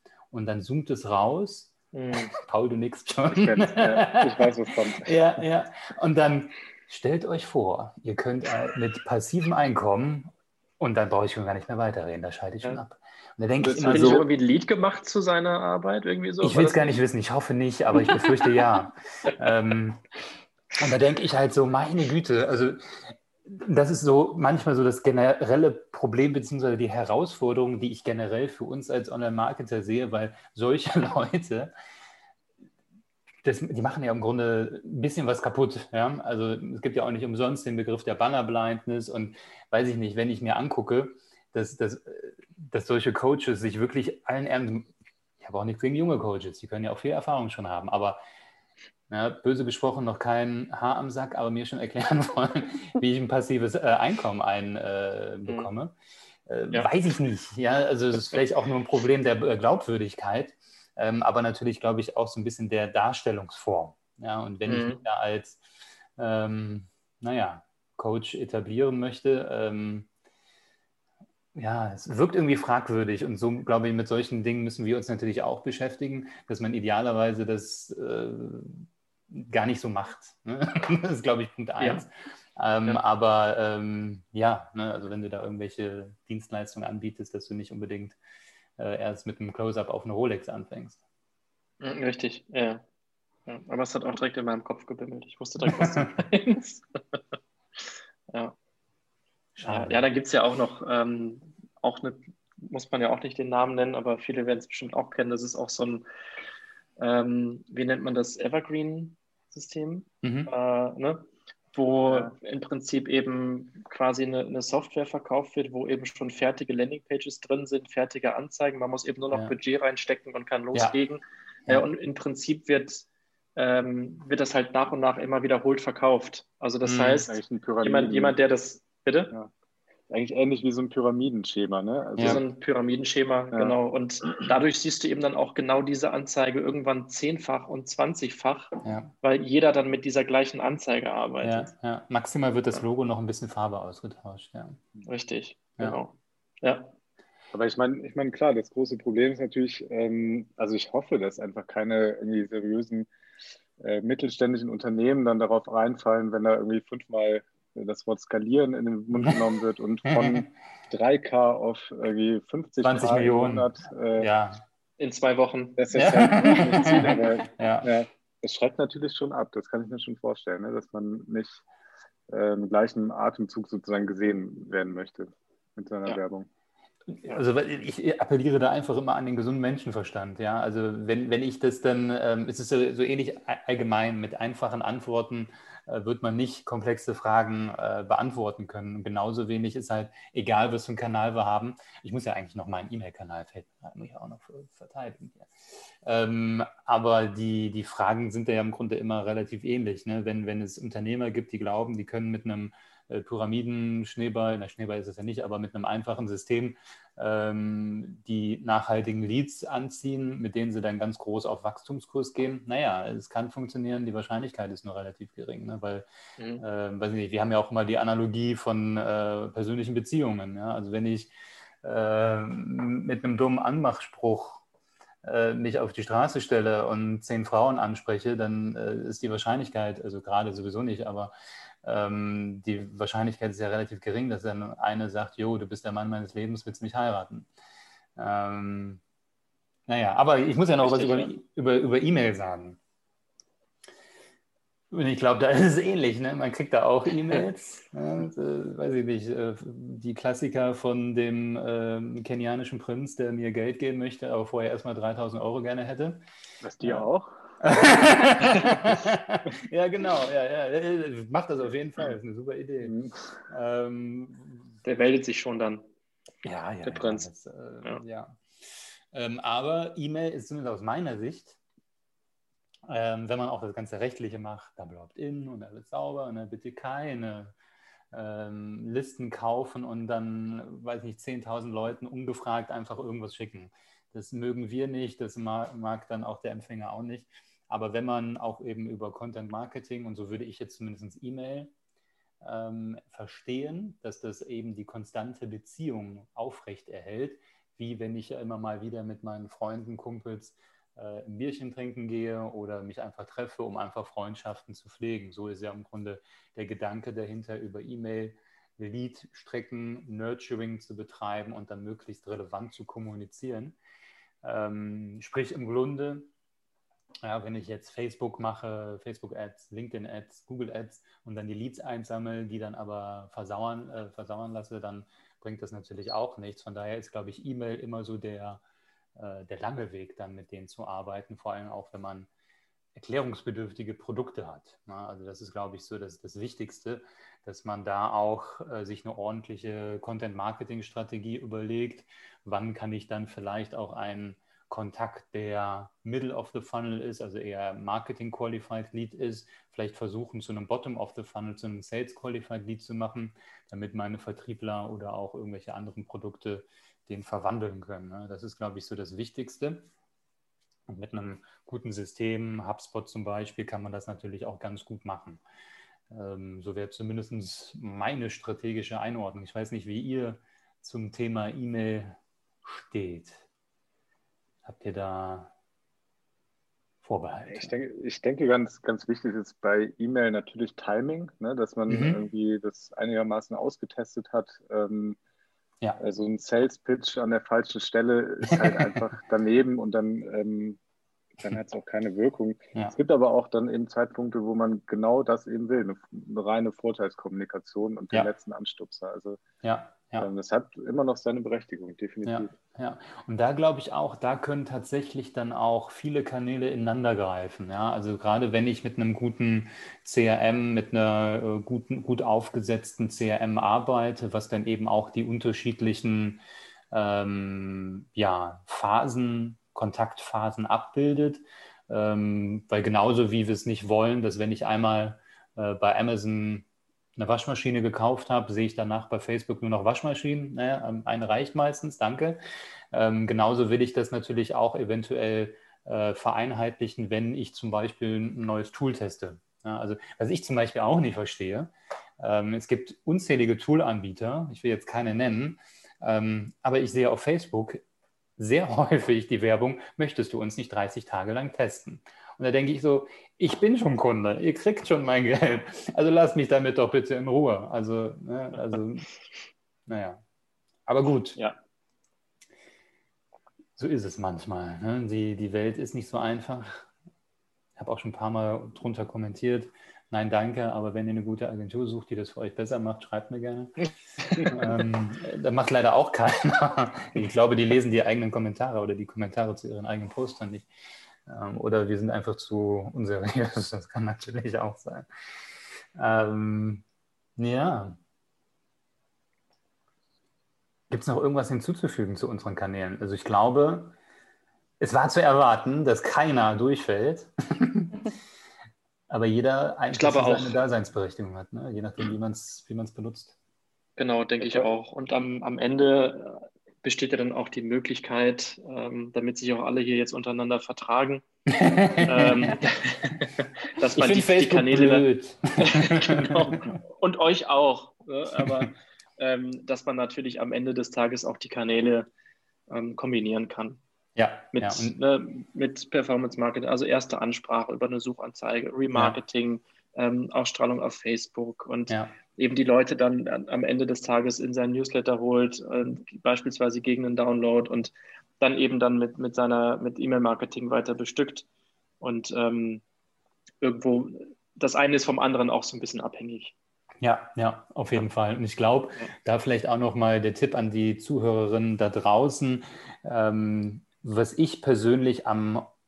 Und dann zoomt es raus. Mhm. Paul, du nix schon. Ich, ja, ich weiß, was kommt. ja, ja. Und dann stellt euch vor, ihr könnt mit passivem Einkommen und dann brauche ich schon gar nicht mehr weiterreden, da schalte ich schon ab. Und da denke ich immer so. Hat irgendwie ein Lied gemacht zu seiner Arbeit? Irgendwie so? Ich will es gar nicht wissen, ich hoffe nicht, aber ich befürchte ja. ähm, und da denke ich halt so, meine Güte, also das ist so manchmal so das generelle Problem beziehungsweise die Herausforderung, die ich generell für uns als Online-Marketer sehe, weil solche Leute, das, die machen ja im Grunde ein bisschen was kaputt. Ja? Also es gibt ja auch nicht umsonst den Begriff der Banner-Blindness und weiß ich nicht, wenn ich mir angucke, dass, dass, dass solche Coaches sich wirklich allen Ernst, ich habe auch nichts gegen junge Coaches, die können ja auch viel Erfahrung schon haben, aber ja, böse gesprochen, noch kein Haar am Sack, aber mir schon erklären wollen, wie ich ein passives äh, Einkommen einbekomme. Äh, mhm. äh, ja. Weiß ich nicht. Ja, also es ist vielleicht auch nur ein Problem der äh, Glaubwürdigkeit, ähm, aber natürlich glaube ich auch so ein bisschen der Darstellungsform. Ja, und wenn mhm. ich mich da als, ähm, naja, Coach etablieren möchte, ähm, ja, es wirkt irgendwie fragwürdig und so, glaube ich, mit solchen Dingen müssen wir uns natürlich auch beschäftigen, dass man idealerweise das äh, gar nicht so macht. Ne? Das ist, glaube ich, Punkt eins. Ja. Ähm, ja. Aber ähm, ja, ne, also wenn du da irgendwelche Dienstleistungen anbietest, dass du nicht unbedingt äh, erst mit einem Close-up auf eine Rolex anfängst. Mhm, richtig, ja. ja. Aber es hat auch direkt in meinem Kopf gebimmelt. Ich wusste direkt, was du meinst. ja. Schade. Ja, dann gibt es ja auch noch, ähm, auch eine, muss man ja auch nicht den Namen nennen, aber viele werden es bestimmt auch kennen. Das ist auch so ein, ähm, wie nennt man das, Evergreen System, mhm. äh, ne? Wo ja. im Prinzip eben quasi eine, eine, Software verkauft wird, wo eben schon fertige Landingpages drin sind, fertige Anzeigen. Man muss eben nur noch ja. Budget reinstecken und kann loslegen. Ja. und im Prinzip wird, ähm, wird das halt nach und nach immer wiederholt verkauft. Also das mhm. heißt, jemand, jemand, der das, bitte? Eigentlich ähnlich wie so ein Pyramidenschema, ne? Also ja. so ein Pyramidenschema, ja. genau. Und dadurch siehst du eben dann auch genau diese Anzeige irgendwann zehnfach und zwanzigfach, ja. weil jeder dann mit dieser gleichen Anzeige arbeitet. Ja, ja. Maximal wird das Logo noch ein bisschen Farbe ausgetauscht, ja. Richtig, genau. Ja. Aber ich meine, ich meine, klar, das große Problem ist natürlich, ähm, also ich hoffe, dass einfach keine irgendwie seriösen äh, mittelständischen Unternehmen dann darauf reinfallen, wenn da irgendwie fünfmal das Wort skalieren in den Mund genommen wird und von 3K auf irgendwie 50 20 K Millionen. 100, äh, ja. In zwei Wochen. Das ist ja. halt Ziel, aber ja. ja. es schreckt natürlich schon ab, das kann ich mir schon vorstellen, ne? dass man nicht äh, im gleichen Atemzug sozusagen gesehen werden möchte mit seiner ja. Werbung. Also ich appelliere da einfach immer an den gesunden Menschenverstand. Ja, also wenn, wenn ich das dann, ähm, es ist so, so ähnlich allgemein mit einfachen Antworten äh, wird man nicht komplexe Fragen äh, beantworten können. Und genauso wenig ist halt, egal was für einen Kanal wir haben, ich muss ja eigentlich noch meinen E-Mail-Kanal muss ich auch noch verteidigen. Ähm, aber die, die Fragen sind ja im Grunde immer relativ ähnlich. Ne? Wenn, wenn es Unternehmer gibt, die glauben, die können mit einem äh, Pyramiden-Schneeball, na Schneeball ist es ja nicht, aber mit einem einfachen System ähm, die nachhaltigen Leads anziehen, mit denen sie dann ganz groß auf Wachstumskurs gehen. Naja, es kann funktionieren, die Wahrscheinlichkeit ist nur relativ gering, ne? weil, mhm. äh, weiß nicht, wir haben ja auch immer die Analogie von äh, persönlichen Beziehungen. Ja? Also wenn ich äh, mit einem dummen Anmachspruch äh, mich auf die Straße stelle und zehn Frauen anspreche, dann äh, ist die Wahrscheinlichkeit, also gerade sowieso nicht, aber ähm, die Wahrscheinlichkeit ist ja relativ gering, dass dann eine sagt, jo, du bist der Mann meines Lebens, willst mich heiraten. Ähm, naja, aber ich muss ja noch Richtig, was über, ja. über, über E-Mail sagen. Und ich glaube, da ist es ähnlich. Ne? Man kriegt da auch E-Mails. ne? äh, weiß ich nicht, äh, die Klassiker von dem äh, kenianischen Prinz, der mir Geld geben möchte, aber vorher erstmal 3000 Euro gerne hätte. Was die auch? ja, genau. Ja, ja. Macht das auf jeden Fall. Das ist eine super Idee. Mhm. Ähm, der meldet sich schon dann. Ja, ja. Der Prinz. Das, äh, ja. ja. Ähm, aber E-Mail ist zumindest aus meiner Sicht, ähm, wenn man auch das ganze Rechtliche macht, Double Opt-in und alles sauber, und ne, dann bitte keine ähm, Listen kaufen und dann, weiß nicht, 10.000 Leuten ungefragt einfach irgendwas schicken. Das mögen wir nicht, das mag, mag dann auch der Empfänger auch nicht. Aber wenn man auch eben über Content Marketing, und so würde ich jetzt zumindest E-Mail ähm, verstehen, dass das eben die konstante Beziehung aufrecht erhält, wie wenn ich ja immer mal wieder mit meinen Freunden, Kumpels äh, ein Bierchen trinken gehe oder mich einfach treffe, um einfach Freundschaften zu pflegen. So ist ja im Grunde der Gedanke dahinter, über E-Mail Lead-Strecken, Nurturing zu betreiben und dann möglichst relevant zu kommunizieren. Ähm, sprich im Grunde ja, wenn ich jetzt Facebook mache, Facebook-Ads, LinkedIn-Ads, Google-Ads und dann die Leads einsammle, die dann aber versauern, äh, versauern lasse, dann bringt das natürlich auch nichts. Von daher ist, glaube ich, E-Mail immer so der, äh, der lange Weg, dann mit denen zu arbeiten, vor allem auch, wenn man erklärungsbedürftige Produkte hat. Ja, also das ist, glaube ich, so das, das Wichtigste, dass man da auch äh, sich eine ordentliche Content-Marketing-Strategie überlegt. Wann kann ich dann vielleicht auch einen Kontakt, der Middle of the Funnel ist, also eher Marketing Qualified Lead ist, vielleicht versuchen, zu einem Bottom of the Funnel, zu einem Sales Qualified Lead zu machen, damit meine Vertriebler oder auch irgendwelche anderen Produkte den verwandeln können. Ne? Das ist, glaube ich, so das Wichtigste. Und mit einem guten System, HubSpot zum Beispiel, kann man das natürlich auch ganz gut machen. Ähm, so wäre zumindest meine strategische Einordnung. Ich weiß nicht, wie ihr zum Thema E-Mail steht. Habt ihr da Vorbehalte? Ich denke, ich denke ganz, ganz wichtig ist bei E-Mail natürlich Timing, ne, dass man mhm. irgendwie das einigermaßen ausgetestet hat. Ähm, ja. Also ein Sales-Pitch an der falschen Stelle ist halt einfach daneben und dann, ähm, dann hat es auch keine Wirkung. Ja. Es gibt aber auch dann eben Zeitpunkte, wo man genau das eben will, eine, eine reine Vorteilskommunikation und den ja. letzten Anstupser. Also ja. Ja. Ähm, das hat immer noch seine Berechtigung, definitiv. Ja, ja. und da glaube ich auch, da können tatsächlich dann auch viele Kanäle ineinander greifen. Ja? Also gerade wenn ich mit einem guten CRM, mit einer äh, guten, gut aufgesetzten CRM arbeite, was dann eben auch die unterschiedlichen ähm, ja, Phasen, Kontaktphasen abbildet. Ähm, weil genauso wie wir es nicht wollen, dass wenn ich einmal äh, bei Amazon eine Waschmaschine gekauft habe, sehe ich danach bei Facebook nur noch Waschmaschinen. Naja, ähm, eine reicht meistens, danke. Ähm, genauso will ich das natürlich auch eventuell äh, vereinheitlichen, wenn ich zum Beispiel ein neues Tool teste. Ja, also was ich zum Beispiel auch nicht verstehe, ähm, es gibt unzählige Tool-Anbieter, ich will jetzt keine nennen, ähm, aber ich sehe auf Facebook sehr häufig die Werbung, möchtest du uns nicht 30 Tage lang testen? Und da denke ich so, ich bin schon Kunde, ihr kriegt schon mein Geld. Also lasst mich damit doch bitte in Ruhe. Also, ne, also naja. Aber gut. Ja. So ist es manchmal. Ne? Die, die Welt ist nicht so einfach. Ich habe auch schon ein paar Mal drunter kommentiert. Nein, danke, aber wenn ihr eine gute Agentur sucht, die das für euch besser macht, schreibt mir gerne. ähm, da macht leider auch keiner. ich glaube, die lesen die eigenen Kommentare oder die Kommentare zu ihren eigenen Postern nicht. Ähm, oder wir sind einfach zu unseriös. Das kann natürlich auch sein. Ähm, ja. Gibt es noch irgendwas hinzuzufügen zu unseren Kanälen? Also ich glaube, es war zu erwarten, dass keiner durchfällt. Aber jeder eigentlich seine. Daseinsberechtigung hat, ne? je nachdem, wie man es wie benutzt. Genau, denke ich auch. Und am, am Ende besteht ja dann auch die Möglichkeit, ähm, damit sich auch alle hier jetzt untereinander vertragen, ähm, dass man die, die, Kanäle genau, und euch auch, ne? aber ähm, dass man natürlich am Ende des Tages auch die Kanäle ähm, kombinieren kann. Ja, mit, ja. Ne, mit Performance Marketing, also erste Ansprache über eine Suchanzeige, Remarketing, ja. ähm, Ausstrahlung auf Facebook und ja eben die Leute dann am Ende des Tages in sein Newsletter holt, äh, beispielsweise gegen einen Download und dann eben dann mit, mit seiner mit E-Mail-Marketing weiter bestückt. Und ähm, irgendwo, das eine ist vom anderen auch so ein bisschen abhängig. Ja, ja, auf jeden. Fall. Und ich glaube, ja. da vielleicht auch nochmal der Tipp an die Zuhörerinnen da draußen. Ähm, was ich persönlich am